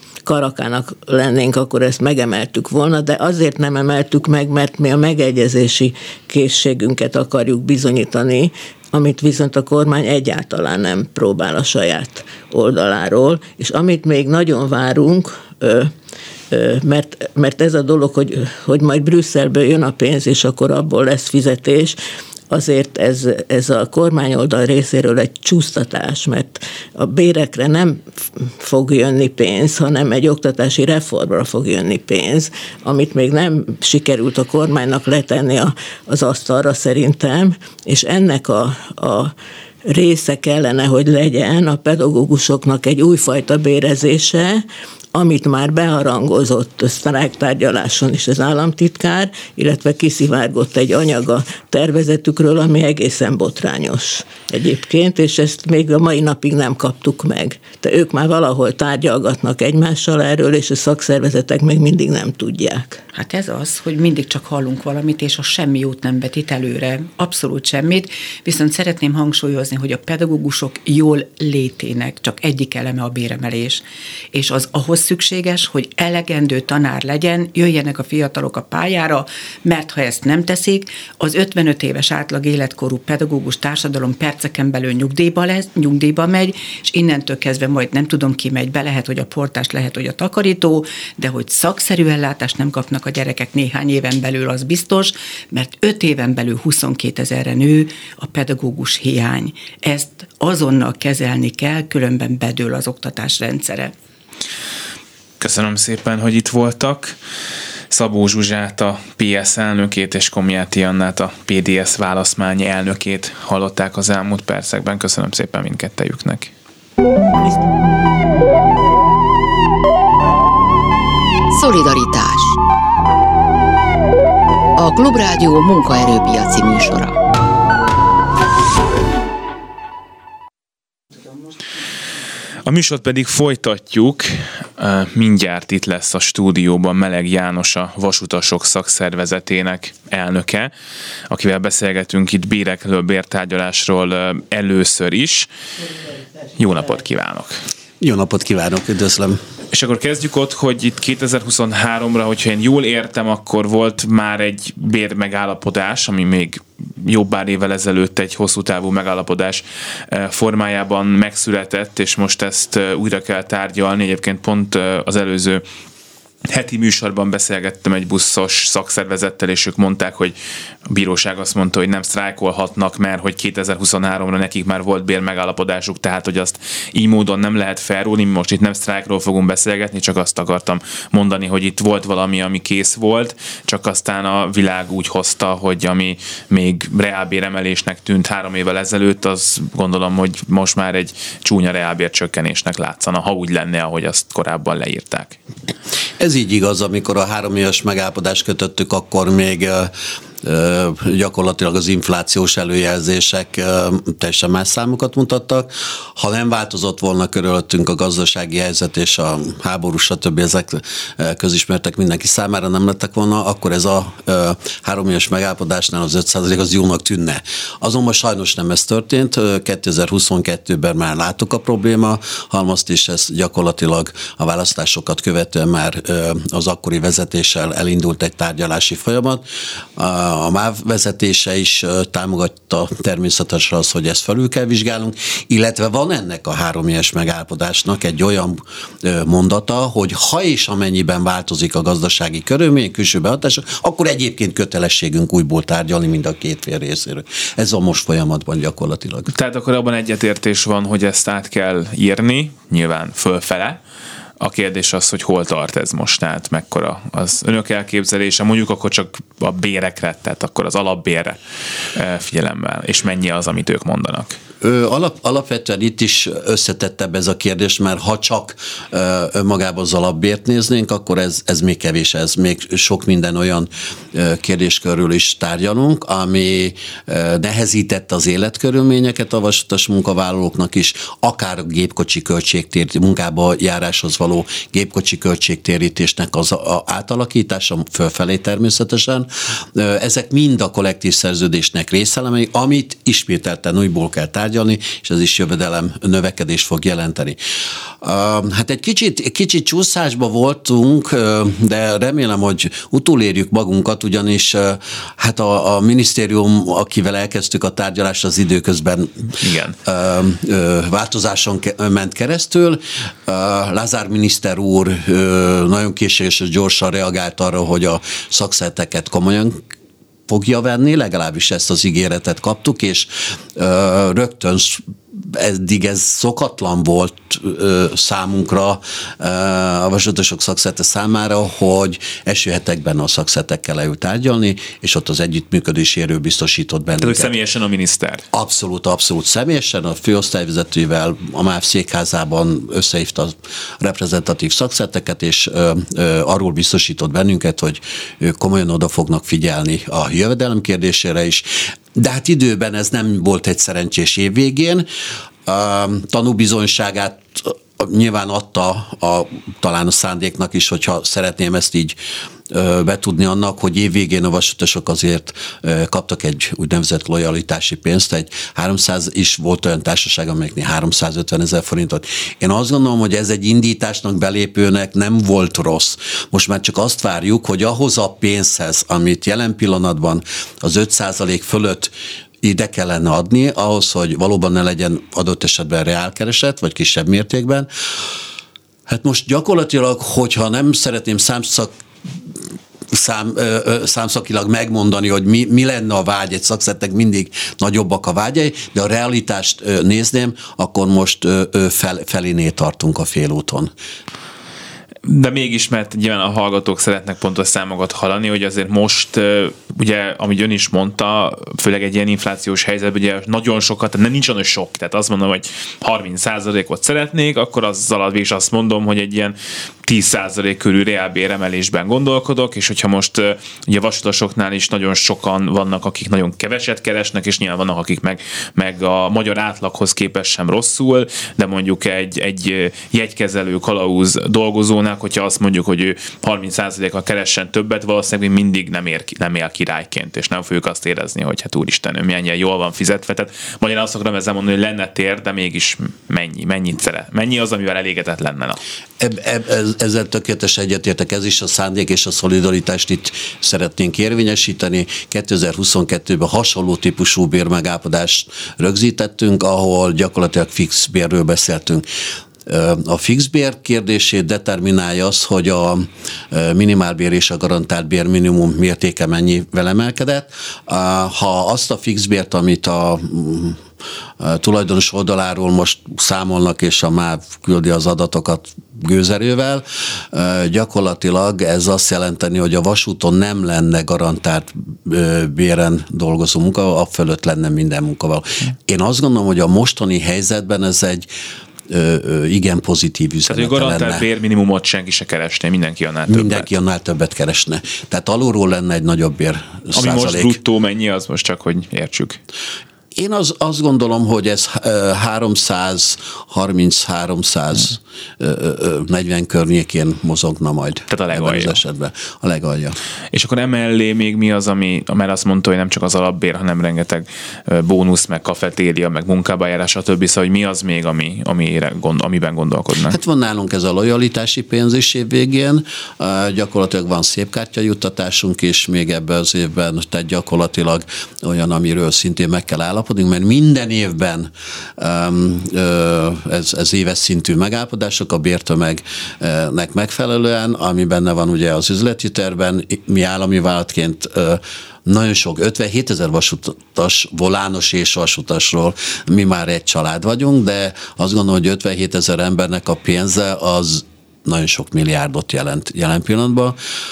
karakának lennénk, akkor ezt megemeltük volna, de azért nem emeltük meg, mert mi a megegyezési készségünket akarjuk bizonyítani, amit viszont a kormány egyáltalán nem próbál a saját oldaláról, és amit még nagyon várunk, mert, mert ez a dolog, hogy, hogy majd Brüsszelből jön a pénz, és akkor abból lesz fizetés, azért ez, ez a kormányoldal részéről egy csúsztatás, mert a bérekre nem fog jönni pénz, hanem egy oktatási reformra fog jönni pénz, amit még nem sikerült a kormánynak letenni a, az asztalra szerintem, és ennek a, a része kellene, hogy legyen a pedagógusoknak egy újfajta bérezése, amit már beharangozott sztrájktárgyaláson is az államtitkár, illetve kiszivárgott egy anyaga tervezetükről, ami egészen botrányos egyébként, és ezt még a mai napig nem kaptuk meg. De ők már valahol tárgyalgatnak egymással erről, és a szakszervezetek még mindig nem tudják. Hát ez az, hogy mindig csak hallunk valamit, és a semmi jót nem vetít előre. Abszolút semmit. Viszont szeretném hangsúlyozni, hogy a pedagógusok jól létének csak egyik eleme a béremelés. És az ahhoz szükséges, hogy elegendő tanár legyen, jöjjenek a fiatalok a pályára, mert ha ezt nem teszik, az 55 éves átlag életkorú pedagógus társadalom perceken belül nyugdíjba, lesz, nyugdíjba megy, és innentől kezdve majd nem tudom ki megy be, lehet, hogy a portás, lehet, hogy a takarító, de hogy szakszerű ellátást nem kapnak a gyerekek néhány éven belül, az biztos, mert 5 éven belül 22 ezerre nő a pedagógus hiány. Ezt azonnal kezelni kell, különben bedől az oktatás rendszere. Köszönöm szépen, hogy itt voltak. Szabó Zsuzsát, a PS elnökét, és Komjáti Annát, a PDS válaszmány elnökét hallották az elmúlt percekben. Köszönöm szépen mindkettejüknek. Szolidaritás A Klubrádió munkaerőpiaci műsora. A műsort pedig folytatjuk. Mindjárt itt lesz a stúdióban Meleg János, a Vasutasok szakszervezetének elnöke, akivel beszélgetünk itt bérekről, bértárgyalásról először is. Jó napot kívánok! Jó napot kívánok, üdvözlöm! És akkor kezdjük ott, hogy itt 2023-ra, hogyha én jól értem, akkor volt már egy bérmegállapodás, ami még jobb pár évvel ezelőtt egy hosszú távú megállapodás eh, formájában megszületett, és most ezt eh, újra kell tárgyalni. Egyébként pont eh, az előző heti műsorban beszélgettem egy buszos szakszervezettel, és ők mondták, hogy a bíróság azt mondta, hogy nem sztrájkolhatnak, mert hogy 2023-ra nekik már volt bérmegállapodásuk, tehát hogy azt így módon nem lehet felrúni. Most itt nem sztrájkról fogunk beszélgetni, csak azt akartam mondani, hogy itt volt valami, ami kész volt, csak aztán a világ úgy hozta, hogy ami még reálbéremelésnek tűnt három évvel ezelőtt, az gondolom, hogy most már egy csúnya reálbér csökkenésnek látszana, ha úgy lenne, ahogy azt korábban leírták. Ez így igaz, amikor a három éves megállapodást kötöttük, akkor még gyakorlatilag az inflációs előjelzések teljesen más számokat mutattak. Ha nem változott volna körülöttünk a gazdasági helyzet és a háború, stb. ezek közismertek mindenki számára nem lettek volna, akkor ez a három éves megállapodásnál az 5% az jónak tűnne. Azonban sajnos nem ez történt. 2022-ben már látok a probléma, halmazt is ez gyakorlatilag a választásokat követően már az akkori vezetéssel elindult egy tárgyalási folyamat MÁV vezetése is támogatta természetesen az, hogy ezt felül kell vizsgálnunk, illetve van ennek a három éves megállapodásnak egy olyan mondata, hogy ha és amennyiben változik a gazdasági körülmény, külső behatások, akkor egyébként kötelességünk újból tárgyalni mind a két fél részéről. Ez a most folyamatban gyakorlatilag. Tehát akkor abban egyetértés van, hogy ezt át kell írni, nyilván fölfele, a kérdés az, hogy hol tart ez most, tehát mekkora az önök elképzelése, mondjuk akkor csak a bérekre, tehát akkor az alapbérre eh, figyelemmel, és mennyi az, amit ők mondanak. Alap, alapvetően itt is összetettebb ez a kérdés, mert ha csak önmagában az alapbért néznénk, akkor ez, ez még kevés, ez még sok minden olyan kérdéskörül is tárgyalunk, ami nehezítette az életkörülményeket a vasutas munkavállalóknak is, akár a gépkocsi költségtér, munkába járáshoz való gépkocsi költségtérítésnek az átalakítása fölfelé természetesen. Ezek mind a kollektív szerződésnek részelemei, amit ismételten újból kell tárgyalni, tárgyalni, és ez is jövedelem növekedés fog jelenteni. Hát egy kicsit, kicsit csúszásba voltunk, de remélem, hogy utolérjük magunkat, ugyanis hát a, a minisztérium, akivel elkezdtük a tárgyalást, az időközben Igen. változáson ment keresztül. Lázár miniszter úr nagyon készséges és gyorsan reagált arra, hogy a szakszerteket komolyan fogja venni, legalábbis ezt az ígéretet kaptuk, és ö, rögtön eddig ez szokatlan volt ö, számunkra ö, a vasútosok szakszete számára, hogy esőhetekben a szakszetekkel leült tárgyalni, és ott az együttműködéséről biztosított bennünket. Tehát személyesen a miniszter. Abszolút, abszolút személyesen, a főosztályvezetővel a MÁV székházában összehívta a reprezentatív szakszeteket, és ö, ö, arról biztosított bennünket, hogy ők komolyan oda fognak figyelni a jövedelem kérdésére is. De hát időben ez nem volt egy szerencsés év végén. A tanúbizonyságát nyilván adta a, talán a szándéknak is, hogyha szeretném ezt így betudni annak, hogy évvégén a vasutasok azért kaptak egy úgynevezett lojalitási pénzt, egy 300 is volt olyan társaság, amelyeknél 350 ezer forintot. Én azt gondolom, hogy ez egy indításnak, belépőnek nem volt rossz. Most már csak azt várjuk, hogy ahhoz a pénzhez, amit jelen pillanatban az 5% fölött ide kellene adni, ahhoz, hogy valóban ne legyen adott esetben reálkereset, vagy kisebb mértékben. Hát most gyakorlatilag, hogyha nem szeretném számszak szám, ö, számszakilag megmondani, hogy mi, mi lenne a vágy, egy szakszettek mindig nagyobbak a vágyai, de a realitást ö, nézném, akkor most ö, fel, feléné tartunk a félúton de mégis, mert nyilván a hallgatók szeretnek pontos számokat hallani, hogy azért most, ugye, amit ön is mondta, főleg egy ilyen inflációs helyzetben, ugye nagyon sokat, tehát nincs olyan sok, tehát azt mondom, hogy 30%-ot szeretnék, akkor azzal is azt mondom, hogy egy ilyen 10% körül reálbéremelésben gondolkodok, és hogyha most ugye vasutasoknál is nagyon sokan vannak, akik nagyon keveset keresnek, és nyilván vannak, akik meg, meg a magyar átlaghoz képest sem rosszul, de mondjuk egy, egy jegykezelő kalauz dolgozónál, hogyha azt mondjuk, hogy ő 30%-a keressen többet, valószínűleg mindig nem, ér, nem él királyként, és nem fogjuk azt érezni, hogy hát úristen, ő milyen jól van fizetve. Tehát magyarán azt akarom ezzel mondani, hogy lenne tér, de mégis mennyi, mennyit szeret, mennyi az, amivel elégedett lenne. Na. Eb, ez, ezzel tökéletes egyetértek, ez is a szándék és a szolidaritást itt szeretnénk érvényesíteni. 2022-ben hasonló típusú bérmegállapodást rögzítettünk, ahol gyakorlatilag fix bérről beszéltünk. A fixbér kérdését determinálja az, hogy a minimálbér és a garantált bér minimum mértéke mennyivel emelkedett. Ha azt a fixbért, amit a tulajdonos oldaláról most számolnak, és a MÁV küldi az adatokat gőzerővel. Gyakorlatilag ez azt jelenteni, hogy a vasúton nem lenne garantált béren dolgozó munka, a fölött lenne minden munkaval. Én azt gondolom, hogy a mostani helyzetben ez egy igen pozitív üzenet. Tehát, hogy garantált bérminimumot senki se keresne, mindenki annál többet. Mindenki annál többet keresne. Tehát alulról lenne egy nagyobb bér Ami százalék. most bruttó mennyi, az most csak, hogy értsük. Én az, azt gondolom, hogy ez 330-340 környékén mozogna majd. Tehát a legalja. esetben. A legalja. És akkor emellé még mi az, ami, mert azt mondta, hogy nem csak az alapbér, hanem rengeteg bónusz, meg kafetéria, meg munkába stb. Szóval, hogy mi az még, ami, amire, gond, amiben gondolkodnak? Hát van nálunk ez a lojalitási pénz is év végén, gyakorlatilag van szép juttatásunk is még ebben az évben, tehát gyakorlatilag olyan, amiről szintén meg kell állapodni megállapodunk, mert minden évben um, ez, ez éves szintű megállapodások a bértömegnek megfelelően, ami benne van ugye az üzleti terben, mi állami vállalatként nagyon sok, 57 ezer vasutas, volános és vasutasról mi már egy család vagyunk, de azt gondolom, hogy 57 ezer embernek a pénze az nagyon sok milliárdot jelent jelen pillanatban